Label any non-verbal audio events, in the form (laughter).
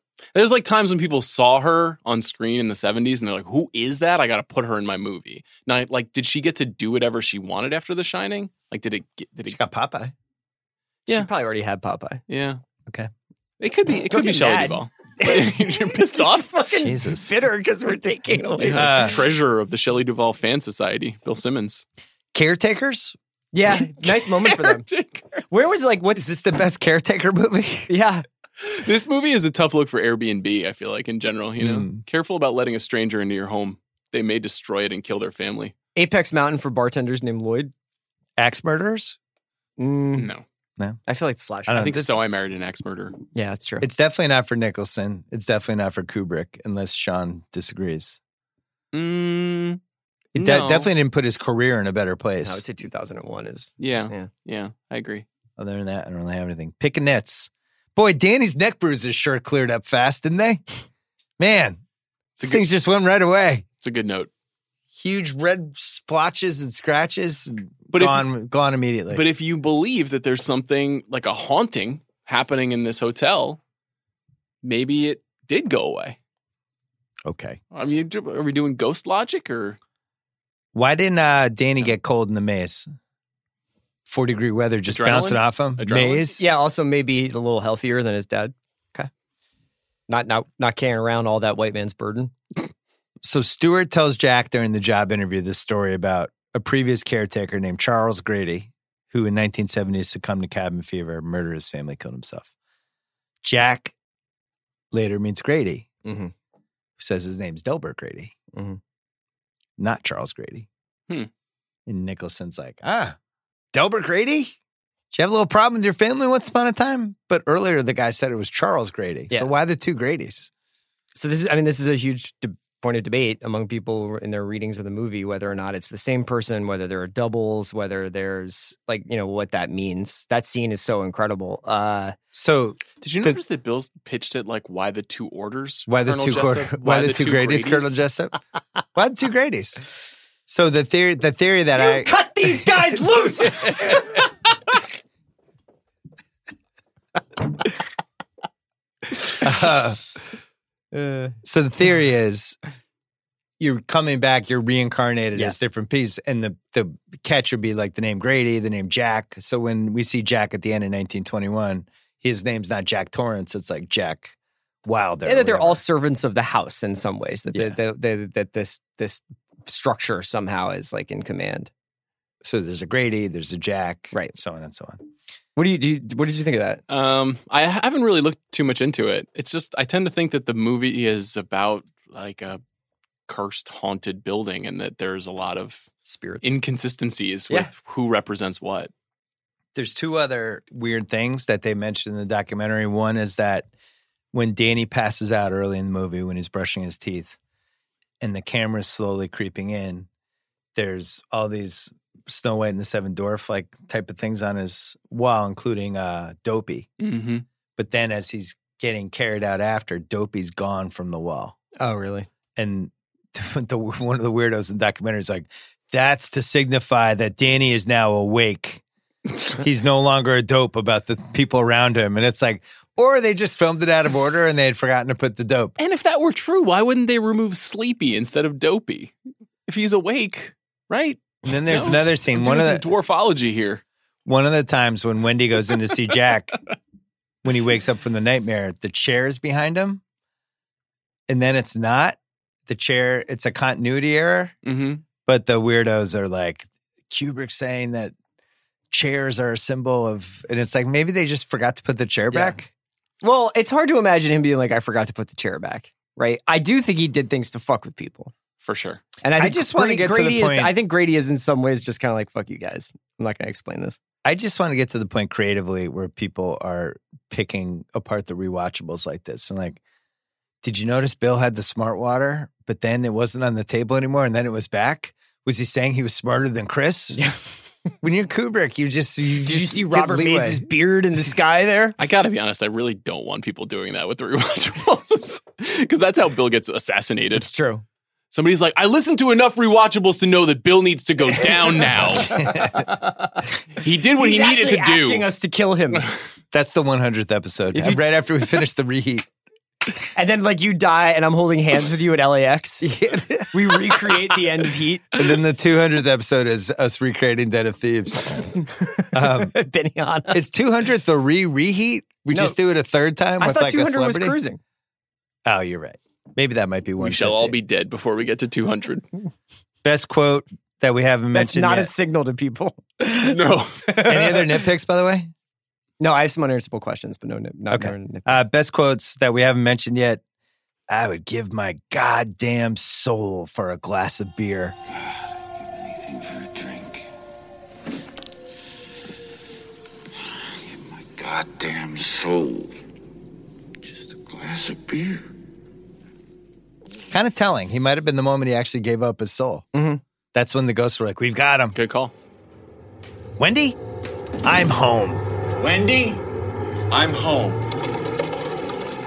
There's like times when people saw her on screen in the 70s and they're like, who is that? I got to put her in my movie. Now, like, did she get to do whatever she wanted after The Shining? Like, did it get, did it, got Popeye. Yeah. She probably already had Popeye. yeah. Okay. It could be, it Don't could be get Shelley mad. Duvall. (laughs) (laughs) You're pissed (laughs) off? Jesus. Bitter because we're taking away. Uh, Treasurer of the Shelley Duvall Fan Society, Bill Simmons. Caretakers? Yeah, nice moment for (laughs) them. Where was like what's Is this the best caretaker movie? (laughs) yeah? this movie is a tough look for Airbnb, I feel like, in general. You know, Mm. careful about letting a stranger into your home. They may destroy it and kill their family. Apex Mountain for bartenders named Lloyd. Axe murderers? Mm, No. I feel like slash. I don't Hmm. I think this- So I Married an Axe Murderer. Yeah, that's true. It's definitely not for Nicholson. It's definitely not for Kubrick, unless Sean disagrees. Mm, It de- No. definitely didn't put his career in a better I would place. say 2001 is. yeah, Yeah. yeah. I agree. Other than that, I don't really have anything. Pickanettes. Boy, Danny's neck bruises sure cleared up fast, didn't they? Man, It's a, these good, things just went right away. it's a good note. Huge red splotches and scratches, But if, gone, gone immediately. but if you believe that there's something like a haunting happening in this hotel, maybe it did go away. okay. I mean, do- are we doing ghost logic or Why didn't uh, Danny get cold in the maze? Four degree weather just Adrenaline? bouncing off him. Adrenaline? Maze. Yeah, also maybe a little healthier than his dad. Okay. Not not not carrying around all that white man's burden. So Stewart tells Jack during the job interview this story about a previous caretaker named Charles Grady, who in 1970 succumbed to cabin fever, murdered his family, killed himself. Jack later meets Grady, Mm-hmm. who says his name's Delbert Grady, Mhm. not Charles Grady. Hmm. And Nicholson's like, ah, Delbert Grady? Did you have a little problem with your family once upon a time? But earlier, the guy said it was Charles Grady. Yeah. So why the two Grady's? So this is, I mean, this is a huge de- point of debate among people in their readings of the movie, whether or not it's the same person, whether there are doubles, whether there's like you know what that means. That scene is so incredible. Uh, So did you The- notice that Bill's pitched it like why the two orders? why the Colonel two Jessup? Gor- why, the two Grady's, Colonel Jessup? why the two Grady's? So the theory, the theory that I cut these guys loose. (laughs) Uh, so the theory is you're coming back, you're reincarnated Yes. as different pieces, and the the catch would be like the name Grady, the name Jack. So when we see Jack at the end in 1921, his name's not Jack Torrance, it's like Jack Wilder. and or that they're whatever. all servants of the house in some ways. That Yeah. the, the, the, that this this structure somehow is like in command. so there's a Grady, there's a Jack, Right. So on and so on. What do you, do you what did you think of that? Um, I haven't really looked too much into it. It's just I tend to think that the movie is about like a cursed, haunted building, and that there's a lot of Spirits. inconsistencies Yeah. with who represents what. There's two other weird things that they mentioned in the documentary. One is that when Danny passes out early in the movie when he's brushing his teeth and the camera's slowly creeping in, there's all these Snow White and the Seven Dwarf like type of things on his wall, including uh Dopey. Mm-hmm. But then as he's getting carried out after, Dopey's gone from the wall. oh, really? And (laughs) the, one of the weirdos in the documentary is like, that's to signify that Danny is now awake. He's no longer a dope about the people around him. And it's like, or they just filmed it out of order and they had forgotten to put the dope. (laughs) And if that were true, why wouldn't they remove Sleepy instead of Dopey? If he's awake, right? And then there's (laughs) No, another We're scene. doing One of some the dwarfology here. one of the times when Wendy goes in to see Jack, (laughs) when he wakes up from the nightmare, the chair is behind him. And then it's not the chair, it's a continuity error. hmm But the weirdos are like Kubrick saying that chairs are a symbol of, and it's like maybe they just forgot to put the chair Yeah. back. Well, it's hard to imagine him being like, I forgot to put the chair back. Right? I do think he did things to fuck with people, For sure. and I, I think just wanna Grady- get to the Grady is, point- I think Grady is in some ways just kind of like fuck you guys. I'm not going to (laughs) explain this. I just want to get to the point creatively where people are picking apart the rewatchables like this and like, did you notice Bill had the smart water, but then it wasn't on the table anymore, and then it was back? Was he saying he was smarter than Chris? Yeah. when you're Kubrick, you just you Did just you see get Robert leeway. Mays' (laughs) beard in the sky there? I gotta be honest, I really don't want people doing that with the (laughs) rewatchables because that's how Bill gets assassinated. It's true. Somebody's like, I listened to enough rewatchables to know that Bill needs to go (laughs) down now. (laughs) he did what He's he needed actually to do. asking us to kill him. That's the 100th episode. If you- right after we finish the reheat. (laughs) And then like you die, and I'm holding hands with you at (laughs) LAX. We recreate the end of Heat. And then the 200th episode is us recreating Dead of (laughs) Thieves. Um, Benihana. is 200th the re reheat? We No. just do it a third time I with thought like a 200 was celebrity. cruising. oh, you're right. Maybe that might be one. we shall all be dead before we get to 200. best quote that we haven't That's mentioned not a yet. signal to people. (laughs) (laughs) No. Any other nitpicks, by the way? No, I have some unanswerable questions, but no, no, not Okay. no, no. Uh, best quotes that we haven't mentioned yet. I would give my goddamn soul for a glass of beer. Anything for a drink. Give my goddamn soul. Just a glass of beer. Kind of telling. He might have been the moment he actually gave up his soul. Mhm. That's when the ghosts were like, "We've got him, (laughs) Good call. Wendy. I'm home." Wendy, I'm home.